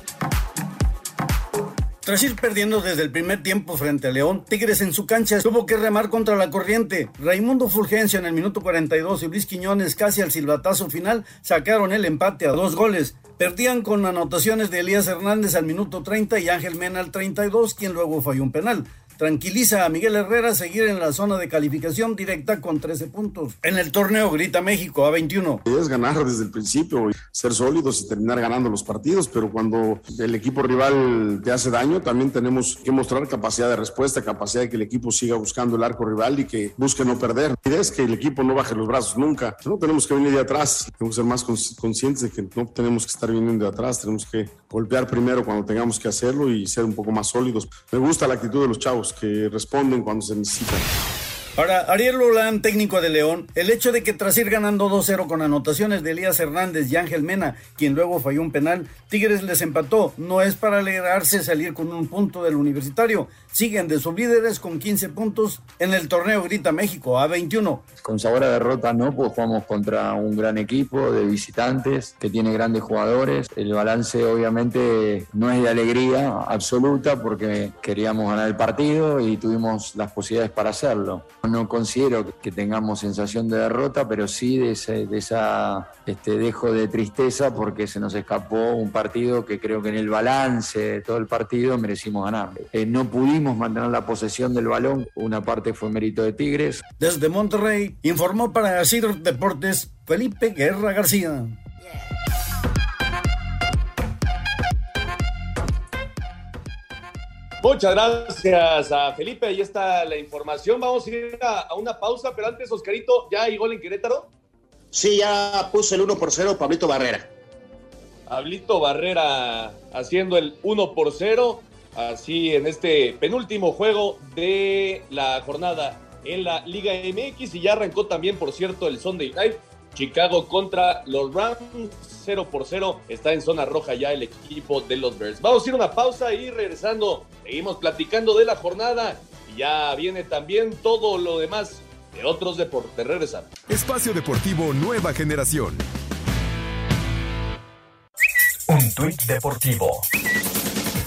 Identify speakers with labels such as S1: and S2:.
S1: Tras ir perdiendo desde el primer tiempo frente a León, Tigres en su cancha tuvo que remar contra la corriente. Raimundo Fulgencio en el minuto 42 y Luis Quiñones casi al silbatazo final sacaron el empate a dos goles. Perdían con anotaciones de Elías Hernández al minuto 30 y Ángel Mena al 32, quien luego falló un penal tranquiliza a Miguel Herrera seguir en la zona de calificación directa con 13 puntos. En el torneo grita México a 21.
S2: Es ganar desde el principio, ser sólidos y terminar ganando los partidos, pero cuando el equipo rival te hace daño, también tenemos que mostrar capacidad de respuesta, capacidad de que el equipo siga buscando el arco rival y que busque no perder. La idea es que el equipo no baje los brazos nunca. No tenemos que venir de atrás, tenemos que ser más conscientes de que no tenemos que estar viniendo de atrás, tenemos que golpear primero cuando tengamos que hacerlo y ser un poco más sólidos. Me gusta la actitud de los chavos que responden cuando se necesitan.
S1: Para Ariel Lolán, técnico de León, el hecho de que tras ir ganando 2-0 con anotaciones de Elías Hernández y Ángel Mena, quien luego falló un penal, Tigres les empató. No es para alegrarse salir con un punto del universitario. Siguen de sus líderes con 15 puntos en el torneo Grita México a 21.
S3: Con sabor a derrota no, pues jugamos contra un gran equipo de visitantes que tiene grandes jugadores. El balance obviamente no es de alegría absoluta porque queríamos ganar el partido y tuvimos las posibilidades para hacerlo no considero que tengamos sensación de derrota, pero sí de, ese, de esa este, dejo de tristeza porque se nos escapó un partido que creo que en el balance de todo el partido merecimos ganar. Eh, no pudimos mantener la posesión del balón, una parte fue mérito de Tigres.
S1: Desde Monterrey informó para CIR Deportes Felipe Guerra García.
S4: Muchas gracias a Felipe, ahí está la información. Vamos a ir a, una pausa, pero antes, Oscarito, ¿ya hay gol en Querétaro?
S5: Sí, ya puso el 1 por 0 Pablito Barrera.
S4: Pablito Barrera haciendo el 1 por 0 así en este penúltimo juego de la jornada en la Liga MX y ya arrancó también, por cierto, el Sunday Night. Chicago contra los Rams, 0 por 0. Está en zona roja ya el equipo de los Bears. Vamos a ir a una pausa y regresando, seguimos platicando de la jornada. Y ya viene también todo lo demás de otros deportes. Regresamos.
S6: Espacio Deportivo Nueva Generación.
S7: Un tuit deportivo